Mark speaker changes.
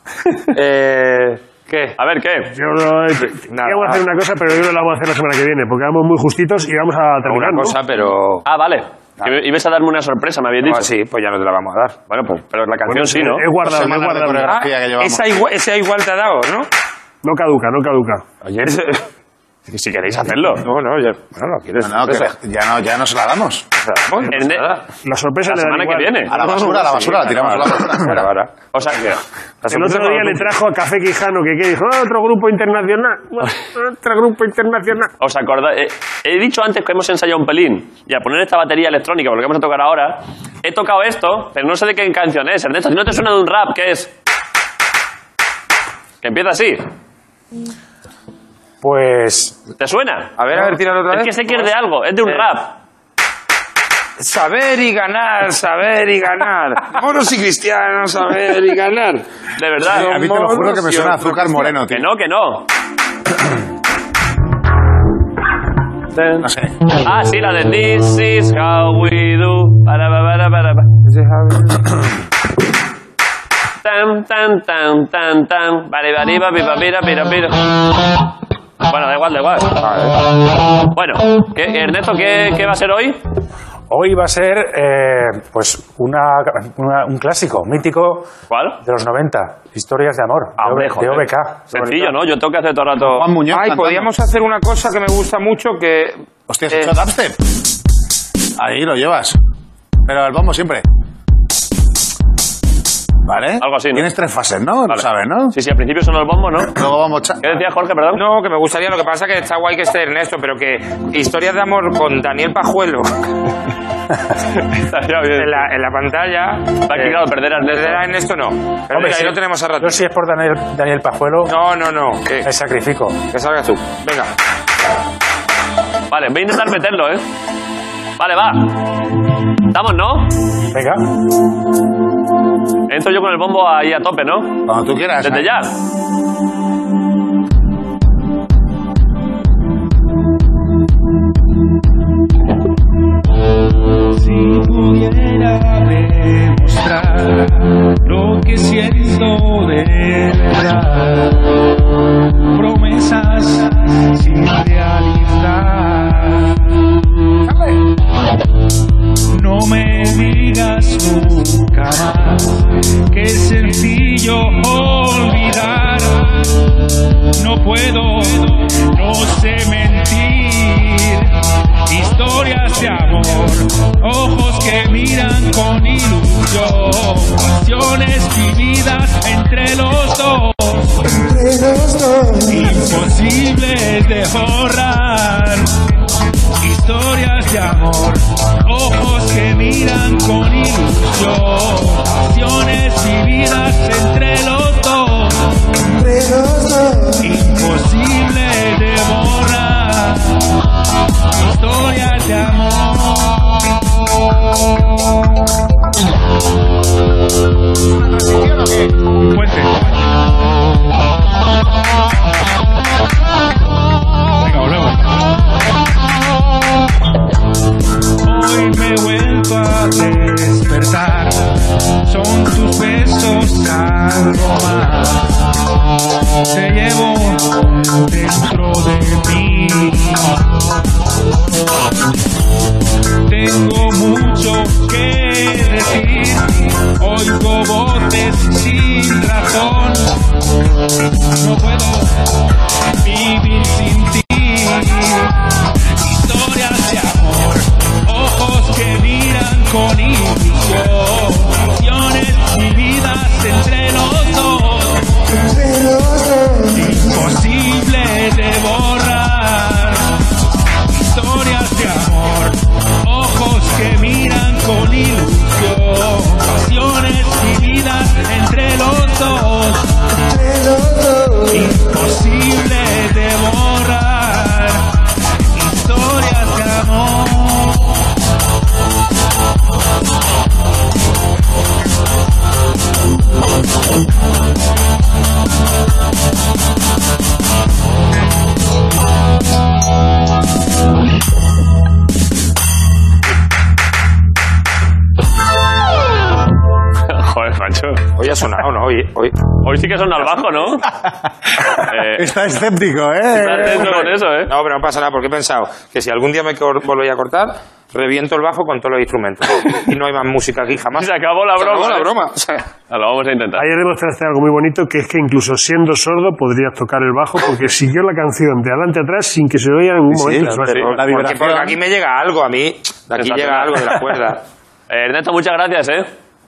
Speaker 1: eh, ¿Qué?
Speaker 2: A ver, ¿qué?
Speaker 3: Yo no,
Speaker 1: Nada.
Speaker 3: vamos a hacer una cosa, pero yo la vamos a hacer la semana que viene, porque vamos muy justitos y vamos a terminar.
Speaker 1: Una
Speaker 3: ¿no?
Speaker 1: cosa, pero.
Speaker 2: Ah, vale. Que me- Ibas a darme una sorpresa, me habías
Speaker 1: No,
Speaker 2: dicho.
Speaker 1: sí, pues ya no te la vamos a dar.
Speaker 2: Bueno, pues, pero la canción
Speaker 3: Bueno,
Speaker 2: sí, ¿no?
Speaker 3: Es guardable,
Speaker 4: Dos
Speaker 3: es
Speaker 4: semanas de
Speaker 3: guardable.
Speaker 4: coreografía. que llevamos.
Speaker 1: esa, igual, esa igual te ha dado, ¿no?
Speaker 3: No caduca, no caduca.
Speaker 1: Oye, si queréis hacerlo. No, no, ya, bueno, no
Speaker 2: Pues,
Speaker 1: quieres.
Speaker 4: No, no, que ya, no, ya no se la damos.
Speaker 1: Bueno,
Speaker 2: El ne-
Speaker 1: nada.
Speaker 3: La sorpresa
Speaker 2: La
Speaker 3: le dan
Speaker 2: semana que
Speaker 3: igual.
Speaker 2: viene.
Speaker 4: A la basura, a la basura, la tiramos a la basura.
Speaker 1: Ahora, ahora.
Speaker 2: O sea que.
Speaker 3: El otro día le trajo a Café Quijano que, que dijo, "Ah, otro grupo internacional, otro grupo internacional.
Speaker 2: ¿Os acordáis? He, he dicho antes que hemos ensayado un pelín. Y a poner esta batería electrónica, porque vamos a tocar ahora, he tocado esto, pero no sé de qué canción es. Ernesto, si no te suena de un rap, ¿qué es? Que empieza así.
Speaker 5: Pues.
Speaker 2: ¿Te suena?
Speaker 1: A ver, a ver, tíralo otra
Speaker 2: Es
Speaker 1: vez.
Speaker 2: que sé que es de algo, es de un
Speaker 1: Eh.
Speaker 2: rap.
Speaker 1: Saber y ganar, saber y ganar. Moros y cristianos, saber y ganar.
Speaker 2: De verdad.
Speaker 4: A mí te lo juro que me suena a azúcar moreno,
Speaker 2: Que
Speaker 4: tío.
Speaker 2: no, que no.
Speaker 4: No sé.
Speaker 2: Ah, sí, la de This is how we do. Para, para, para, para, para. Tan, tan, tan, tan, tan. Vale, vale, vale, vale, vale, vale, vale. Bueno, da igual, da igual.
Speaker 4: Ah,
Speaker 2: Bueno, ¿qué, Ernesto, ¿qué, ¿qué va a ser hoy?
Speaker 5: Hoy va a ser eh, pues una, una- un clásico mítico
Speaker 2: ¿Cuál?
Speaker 5: de los 90, Historias de Amor,
Speaker 2: Ah, hombre,
Speaker 5: de,
Speaker 2: joder.
Speaker 5: OBK.
Speaker 2: Sencillo, ¿no? Yo tengo que hacer todo el rato...
Speaker 4: Juan Muñoz.
Speaker 1: Ay,
Speaker 4: cantando.
Speaker 1: podíamos hacer una cosa que me gusta mucho que.
Speaker 4: Hostia, ¿has
Speaker 1: eh,
Speaker 4: hecho dubstep? Ahí lo llevas. Pero al bombo siempre. ¿Vale?
Speaker 2: Algo así, ¿no?
Speaker 4: Tienes tres fases, ¿no? Lo
Speaker 2: Vale.
Speaker 4: sabes, ¿no?
Speaker 2: Sí, sí, al principio son los bombos, ¿no?
Speaker 4: Luego vamos... cha-
Speaker 2: ¿Qué decía Jorge, perdón?
Speaker 1: No, que me gustaría, lo que pasa que está guay que esté Ernesto, pero que historias de amor con Daniel Pajuelo en, la, en la pantalla.
Speaker 2: Está aquí, claro, perder a Ernesto.
Speaker 1: Perder a Ernesto no. Perder
Speaker 5: Hombre,
Speaker 1: ahí
Speaker 5: sí.
Speaker 1: lo tenemos a rato.
Speaker 5: Yo si es por Daniel, Daniel Pajuelo.
Speaker 1: No, no, no. Que,
Speaker 5: Me sacrifico.
Speaker 1: que salgas tú. Venga.
Speaker 2: Vale, voy a intentar meterlo, ¿eh? Vale, va. Estamos, ¿no?
Speaker 5: Venga.
Speaker 2: Entro yo con el bombo ahí a tope, ¿no?
Speaker 4: Cuando tú quieras.
Speaker 1: ¿eh?
Speaker 2: Desde ya.
Speaker 6: Si pudiera demostrar lo que siento de verdad, promesas sin realizar. No me digas nunca más que es sencillo olvidar. No puedo, no sé mentir. Historias de amor, ojos que miran con ilusión, pasiones vividas entre los dos. Imposibles de borrar. Historias de amor, ojos que miran con ilusión, pasiones vividas entre los dos. Imposible de borrar. Historias de amor. Puente. Venga, Hoy me he vuelto a despertar, son tus besos algo más. Te llevo dentro de mí. Tengo mucho que decir, oigo voces sin razón. No puedo vivir sin ti. Historias de amor, ojos que miran con ilusión, pasiones vividas entre los dos. Imposible de borrar. Historias de amor, ojos que miran con ilusión, pasiones vividas entre los dos. Imposible de borrar. Historias de amor.
Speaker 2: Joder, macho.
Speaker 1: Hoy ha sonado, ¿no? Hoy, hoy.
Speaker 2: Hoy sí que son al bajo, ¿no? Eh,
Speaker 4: Está escéptico, ¿eh?
Speaker 2: Está atento con eso, ¿eh?
Speaker 1: No, pero no pasa nada, porque he pensado que si algún día me cor- volvéis a cortar, reviento el bajo con todos los instrumentos. Y no hay más música aquí jamás.
Speaker 2: Se acabó la
Speaker 1: Se
Speaker 2: broma.
Speaker 1: acabó la
Speaker 2: ¿eh?
Speaker 1: broma. O sea,
Speaker 2: Ah, Lo vamos a intentar.
Speaker 3: Ayer demostraste algo muy bonito, que es que incluso siendo sordo podrías tocar el bajo, porque siguió la canción de adelante a atrás sin que se oiga en ningún
Speaker 4: Sí,
Speaker 3: momento.
Speaker 4: sí,
Speaker 3: Es
Speaker 4: pero
Speaker 3: básico.
Speaker 4: la
Speaker 1: porque,
Speaker 4: vibración.
Speaker 1: porque aquí me llega algo a mí. De aquí llega algo de la cuerda.
Speaker 2: Eh, Ernesto, muchas gracias, ¿eh?